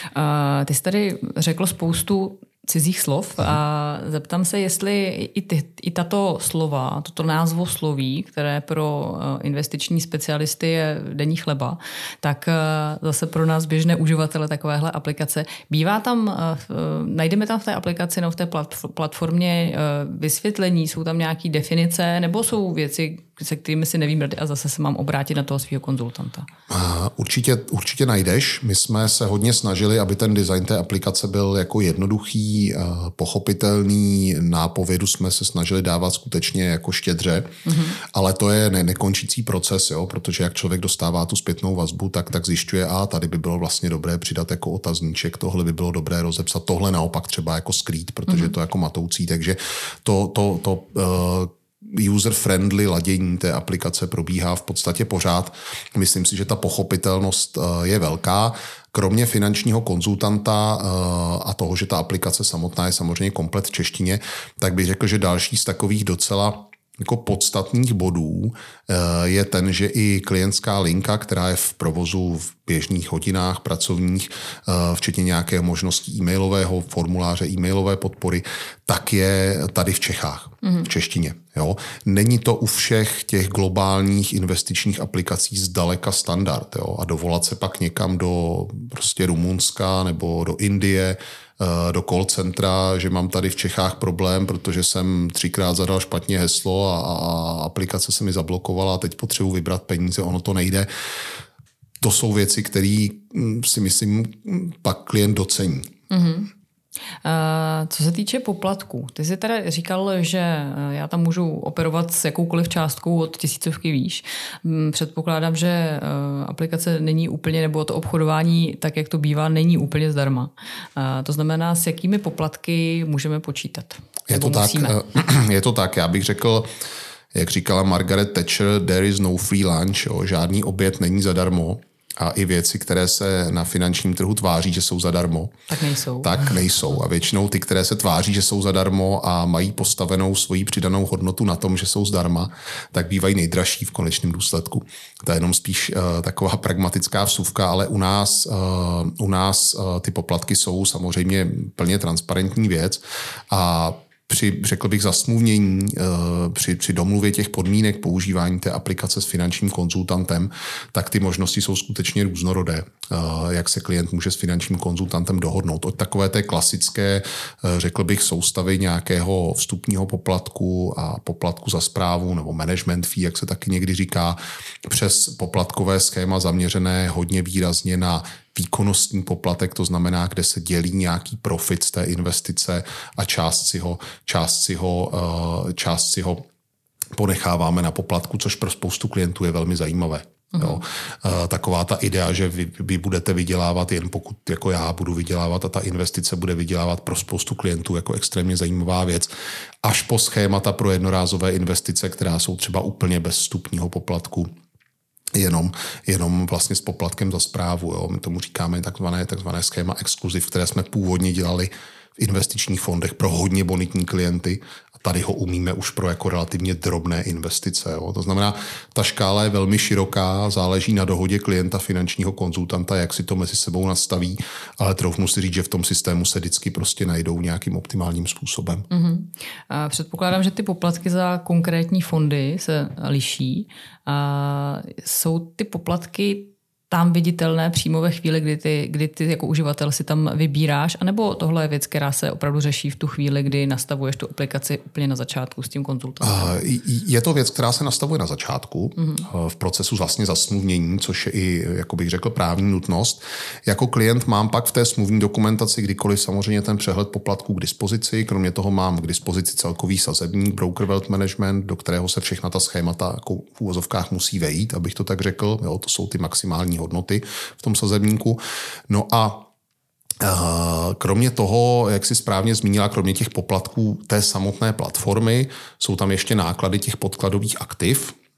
Uh, ty jsi tady řekl spoustu cizích slov a zeptám se, jestli i, ty, i tato slova, toto názvo sloví, které pro eh, investiční specialisty je denní chleba, tak eh, zase pro nás běžné uživatele takovéhle aplikace. Bývá tam, eh, najdeme tam v té aplikaci, no v té platformě vysvětlení, jsou tam nějaké definice, nebo jsou věci, se kterými si nevím rady a zase se mám obrátit na toho svého konzultanta? Určitě, určitě najdeš. My jsme se hodně snažili, aby ten design té aplikace byl jako jednoduchý, pochopitelný. Nápovědu jsme se snažili dávat skutečně jako štědře, mm-hmm. ale to je ne, nekončící proces, jo, protože jak člověk dostává tu zpětnou vazbu, tak, tak zjišťuje, a tady by bylo vlastně dobré přidat jako otazníček, tohle by bylo dobré rozepsat, tohle naopak třeba jako skrýt, protože mm-hmm. to jako matoucí, takže to, to, to uh, user-friendly ladění té aplikace probíhá v podstatě pořád. Myslím si, že ta pochopitelnost eh, je velká. Kromě finančního konzultanta eh, a toho, že ta aplikace samotná je samozřejmě komplet v češtině, tak bych řekl, že další z takových docela jako podstatných bodů eh, je ten, že i klientská linka, která je v provozu v běžných hodinách pracovních, eh, včetně nějaké možnosti e-mailového formuláře, e-mailové podpory, tak je tady v Čechách, mm-hmm. v češtině. Jo? Není to u všech těch globálních investičních aplikací zdaleka standard. Jo? A dovolat se pak někam do prostě Rumunska nebo do Indie, do call centra, že mám tady v Čechách problém, protože jsem třikrát zadal špatně heslo a, a aplikace se mi zablokovala a teď potřebuji vybrat peníze, ono to nejde to jsou věci, které mm, si myslím pak klient docení. Mm-hmm. Co se týče poplatků, ty jsi teda říkal, že eh, já tam můžu operovat s jakoukoliv částkou od tisícovky výš. Mm, předpokládám, že eh, aplikace není úplně, nebo to obchodování, tak jak to bývá, není úplně zdarma. To znamená, s jakými poplatky můžeme počítat? Je to, tak, je to tak, já bych řekl, jak říkala Margaret Thatcher, there is no free lunch, jo, žádný oběd není zadarmo a i věci, které se na finančním trhu tváří, že jsou zadarmo, tak nejsou. Tak nejsou. A většinou ty, které se tváří, že jsou zadarmo a mají postavenou svoji přidanou hodnotu na tom, že jsou zdarma, tak bývají nejdražší v konečném důsledku. To je jenom spíš uh, taková pragmatická vsuvka, ale u nás, uh, u nás uh, ty poplatky jsou samozřejmě plně transparentní věc a při, řekl bych, zasmluvnění, eh, při, při domluvě těch podmínek používání té aplikace s finančním konzultantem, tak ty možnosti jsou skutečně různorodé, eh, jak se klient může s finančním konzultantem dohodnout. Od takové té klasické, eh, řekl bych, soustavy nějakého vstupního poplatku a poplatku za zprávu nebo management fee, jak se taky někdy říká, přes poplatkové schéma zaměřené hodně výrazně na výkonnostní poplatek, to znamená, kde se dělí nějaký profit z té investice a část si ho, část si ho, eh, část si ho ponecháváme na poplatku, což pro spoustu klientů je velmi zajímavé. Uh-huh. Jo. Eh, taková ta idea, že vy, vy budete vydělávat jen pokud jako já budu vydělávat a ta investice bude vydělávat pro spoustu klientů jako extrémně zajímavá věc. Až po schémata pro jednorázové investice, která jsou třeba úplně bez vstupního poplatku, jenom, jenom vlastně s poplatkem za zprávu. Jo. My tomu říkáme takzvané, takzvané schéma exkluziv, které jsme původně dělali v investičních fondech pro hodně bonitní klienty tady ho umíme už pro jako relativně drobné investice. Jo. To znamená, ta škála je velmi široká, záleží na dohodě klienta, finančního konzultanta, jak si to mezi sebou nastaví, ale troufnu si říct, že v tom systému se vždycky prostě najdou nějakým optimálním způsobem. Mm-hmm. A předpokládám, že ty poplatky za konkrétní fondy se liší. A jsou ty poplatky tam viditelné přímo ve chvíli, kdy ty, kdy ty jako uživatel si tam vybíráš, anebo tohle je věc, která se opravdu řeší v tu chvíli, kdy nastavuješ tu aplikaci úplně na začátku s tím konzultantem? Je to věc, která se nastavuje na začátku mm-hmm. v procesu vlastně zasmluvnění, což je i, jako bych řekl, právní nutnost. Jako klient mám pak v té smluvní dokumentaci kdykoliv samozřejmě ten přehled poplatků k dispozici. Kromě toho mám k dispozici celkový sazebník Broker Wealth Management, do kterého se všechna ta schémata jako v úvozovkách musí vejít, abych to tak řekl. Jo, to jsou ty maximální hodnoty v tom sazebníku. No a eh, Kromě toho, jak si správně zmínila, kromě těch poplatků té samotné platformy, jsou tam ještě náklady těch podkladových aktiv,